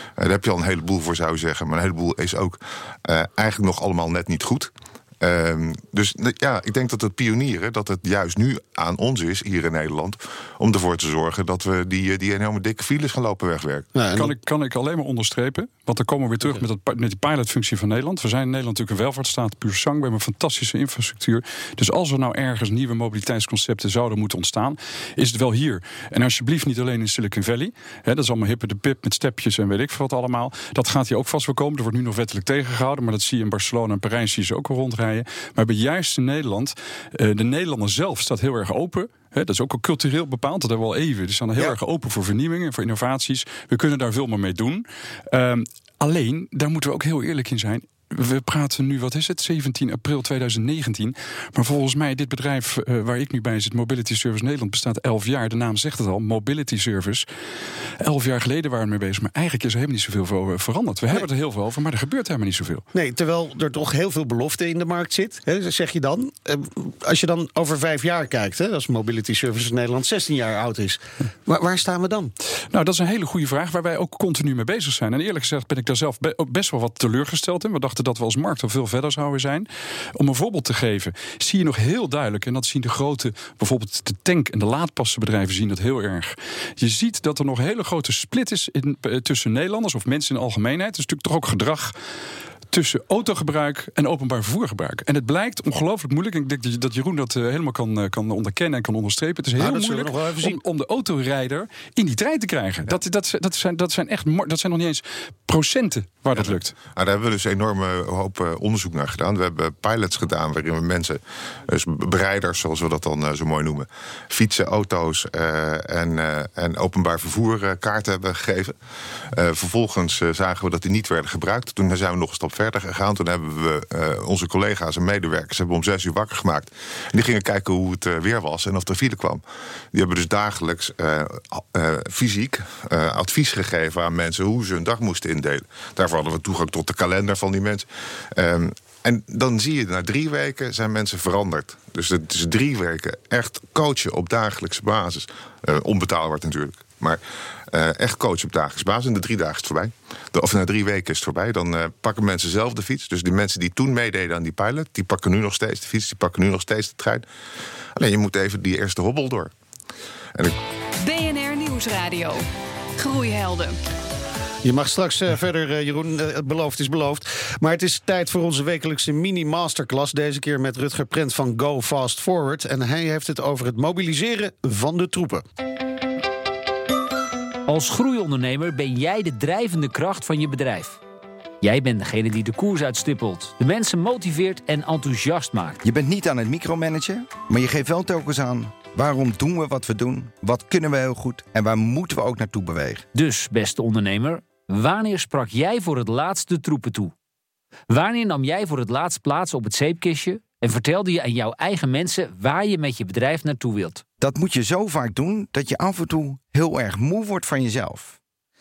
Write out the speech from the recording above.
Daar heb je al een heleboel voor, zou je zeggen. Maar een heleboel is ook eigenlijk nog allemaal net niet goed. Ehm, dus ja, ik denk dat het pionieren, dat het juist nu aan ons is, hier in Nederland, om ervoor te zorgen dat we die, eh, die enorme dikke files gaan lopen wegwerken. Nou, en Kan dat- ik, kan ik alleen maar onderstrepen. Want dan komen we weer terug met, dat, met die pilotfunctie van Nederland. We zijn in Nederland natuurlijk een welvaartsstaat, puur zang. We hebben een fantastische infrastructuur. Dus als er nou ergens nieuwe mobiliteitsconcepten zouden moeten ontstaan, is het wel hier. En alsjeblieft niet alleen in Silicon Valley. Hè, dat is allemaal hippe de pip met stepjes en weet ik veel wat allemaal. Dat gaat hier ook vast wel komen. Er wordt nu nog wettelijk tegengehouden. Maar dat zie je in Barcelona en Parijs zie je ze ook wel rondrijden. Maar bij juist in Nederland, eh, de Nederlander zelf staat heel erg open. Hè, dat is ook al cultureel bepaald, dat hebben we al even. Die staan heel Ja. erg open voor vernieuwingen en voor innovaties. We kunnen daar veel meer mee doen. Ehm, alleen, daar moeten we ook heel eerlijk in zijn. We praten nu, wat is het, 17 april 2019. Maar volgens mij, dit bedrijf eh, waar ik nu bij zit, Mobility Service Nederland, bestaat 11 jaar. De naam zegt het al, Mobility Service. 11 jaar geleden waren we mee bezig. Maar eigenlijk is er helemaal niet zoveel eh, veranderd. We hebben het er heel veel over, maar er gebeurt helemaal niet zoveel. Nee, terwijl er toch heel veel belofte in de markt zit, hè, zeg je dan. Eh, Als je dan over vijf jaar kijkt, hè, als Mobility Services Nederland 16 jaar oud is, waar, waar staan we dan? Nou, dat is een hele goede vraag waar wij ook continu mee bezig zijn. En eerlijk gezegd ben ik daar zelf best wel wat teleurgesteld in. We dachten dat we als markt al veel verder zouden zijn. Om een voorbeeld te geven, zie je nog heel duidelijk, en dat zien de grote, bijvoorbeeld de tank- en de laadpassenbedrijven zien dat heel erg. Je ziet dat er nog een hele grote split is eh, tussen Nederlanders of mensen in de algemeenheid. Het is natuurlijk toch ook gedrag tussen autogebruik en openbaar vervoergebruik. En het blijkt ongelooflijk moeilijk. En ik denk dat je- dat Jeroen dat eh, helemaal kan, eh, kan onderkennen en kan onderstrepen. Het is heel Nou, we moeilijk om, om de autorijder in die trein te krijgen. Dat, dat, dat, zijn, dat zijn echt dat zijn nog niet eens procenten waar dat lukt. Nou, daar hebben we dus een enorme hoop eh, onderzoek naar gedaan. We hebben pilots gedaan waarin we mensen, dus bereiders zoals we dat dan zo mooi noemen, fietsen, auto's en, en openbaar vervoer kaarten hebben gegeven. Vervolgens zagen we dat die niet werden gebruikt. Toen zijn we nog een verder gegaan. Toen hebben we eh, onze collega's en medewerkers hebben om zes uur wakker gemaakt. Die gingen kijken hoe het eh, weer was en of er file kwam. Die hebben dus dagelijks eh, fysiek advies gegeven aan mensen hoe ze hun dag moesten indelen. Daarvoor hadden we toegang tot de kalender van die mensen. Ehm, en dan zie je, na drie weken zijn mensen veranderd. Dus het is drie weken echt coachen op dagelijkse basis. Onbetaalbaar natuurlijk. Maar eh, echt coachen op dagelijkse basis. En de drie dagen is het voorbij. De, of na drie weken is het voorbij. Dan eh, pakken mensen zelf de fiets. Dus die mensen die toen meededen aan die pilot... die pakken nu nog steeds de fiets, die pakken nu nog steeds de trein. Alleen je moet even die eerste hobbel door. En ik, BNR Nieuwsradio. Groeihelden. Je mag straks eh, verder, Jeroen. Het beloofd is beloofd. Maar het is tijd voor onze wekelijkse mini-masterclass. Deze keer met Rutger Prent van Go Fast Forward. En hij heeft het over het mobiliseren van de troepen. Als groeiondernemer ben jij de drijvende kracht van je bedrijf. Jij bent degene die de koers uitstippelt, de mensen motiveert en enthousiast maakt. Je bent niet aan het micromanagen, maar je geeft wel telkens aan waarom doen we wat we doen, wat kunnen we heel goed en waar moeten we ook naartoe bewegen. Dus, beste ondernemer, wanneer sprak jij voor het laatst de troepen toe? Wanneer nam jij voor het laatst plaats op het zeepkistje en vertelde je aan jouw eigen mensen waar je met je bedrijf naartoe wilt? Dat moet je zo vaak doen dat je af en toe heel erg moe wordt van jezelf.